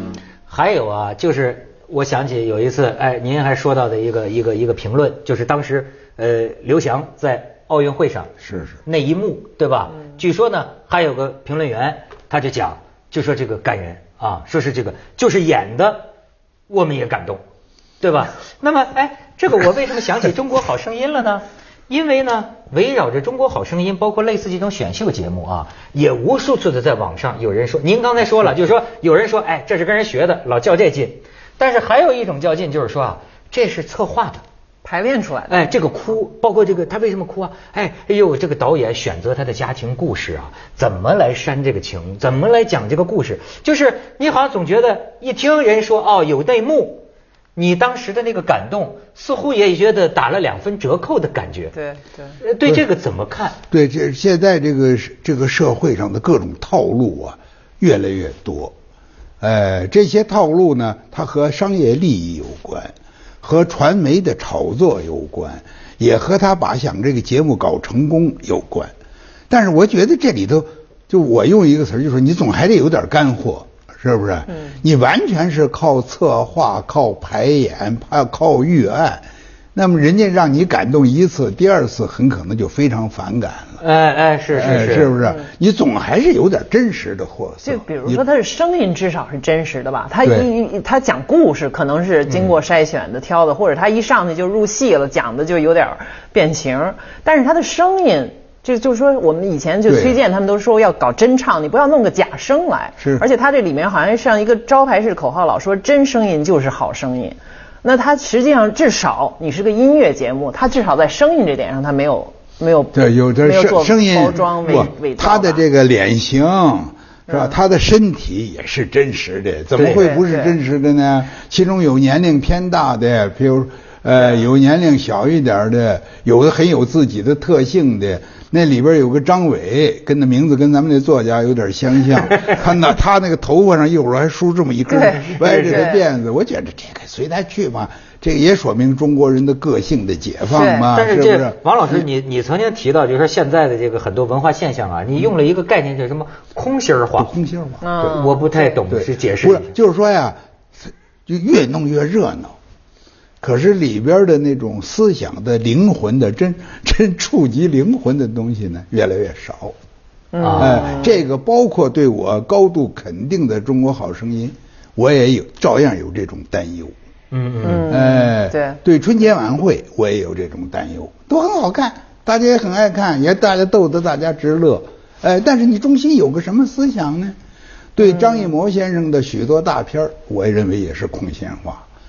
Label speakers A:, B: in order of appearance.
A: 还有啊，就是我想起有一次，哎，您还说到的一个一个一个评论，就是当时呃，刘翔在奥运会上
B: 是是
A: 那一幕，对吧？据说呢，还有个评论员他就讲，就说这个感人啊，说是这个就是演的，我们也感动，对吧？ 那么，哎，这个我为什么 想起《中国好声音》了呢？因为呢，围绕着《中国好声音》，包括类似这种选秀节目啊，也无数次的在网上有人说，您刚才说了，就是说有人说，哎，这是跟人学的，老较这劲。但是还有一种较劲，就是说啊，这是策划的。
C: 排练出来的。
A: 哎，这个哭，包括这个他为什么哭啊？哎，哎呦，这个导演选择他的家庭故事啊，怎么来煽这个情，怎么来讲这个故事？就是你好像总觉得一听人说哦有内幕，你当时的那个感动，似乎也觉得打了两分折扣的感觉。
C: 对对。
A: 呃，对这个怎么看？
B: 对，这现在这个是这个社会上的各种套路啊，越哎来越多。呃，这些套路呢，它和商业利益有关，和传媒的炒作有关，也和他把想这个节目搞成功有关。但是我觉得这里头，就我用一个词儿，就是你总还得有点干货，是不是？
C: 嗯
B: 你完全是靠策划、靠排演、怕靠预案，那么人家让你感动一次，第二次很可能就非常反感了。
A: 哎哎，是
B: 哎
A: 是是，
B: 是不是？你总还是有点真实的货色。
C: 就比如
B: 你
C: 说，他的声音至少是真实的吧？他
B: 对嗯
C: 一一他讲故事可能是经过筛选的、挑的，或者他一上去就入戏了，讲的就有点儿变形。但是他的声音，就就是说我们以前就
B: 对
C: 推荐他们都说要搞真唱，你不要弄个假声来。
B: 是
C: 而且他这里面好像像一个招牌式口号，老说真声音就是好声音。那他实际上至少你是个音乐节目，他至少在声音这点上他没有没有
B: 对，有
C: 没
B: 这
C: 有
B: 声
C: 做
B: 声音
C: 包装伪
B: 不
C: 伪造
B: 他的
C: 吧
B: 这个脸型是吧？
C: 嗯
B: 他的身体也是真实的，怎么
A: 对
B: 会不是
C: 对
B: 真实的呢？其中有年龄偏大的，比如呃，有年龄小一点的，有的很有自己的特性的。那里边有个张伟，跟那名字跟咱们这作家有点相 像。他那他那个头发上一会儿还梳这么一根
C: 对
B: 歪着的
C: 对
B: 辫子，我觉得这个随他去吧，这个也说明中国人的个性的解放
C: 是
B: 嘛，
A: 但是
B: 是不是啊
A: 这？王老师，你你曾经提到，就是说现在的这个很多文化现象啊，你用了一个概念叫什么“空心儿化
B: 空心儿嘛”，
C: 嗯
A: 我不太懂，
B: 对，
A: 是解释
B: 不
A: 一
B: 是
A: 下，
B: 就是说呀，就越弄越热闹，可是里边的那种思想的灵魂的真 真触及灵魂的东西呢，越来越少。
C: 嗯
B: 哎，这个包括对我高度肯定的《中国好声音》，我也有照样有这种担忧。
A: 嗯嗯。
C: 嗯
B: 哎，
C: 对
B: 对，春节晚会我也有这种担忧，都很好看，大家也很爱看，也大家逗得大家直乐。哎，但是你中心有个什么思想呢？对张艺谋先生的许多大片儿，我也认为也是空闲化。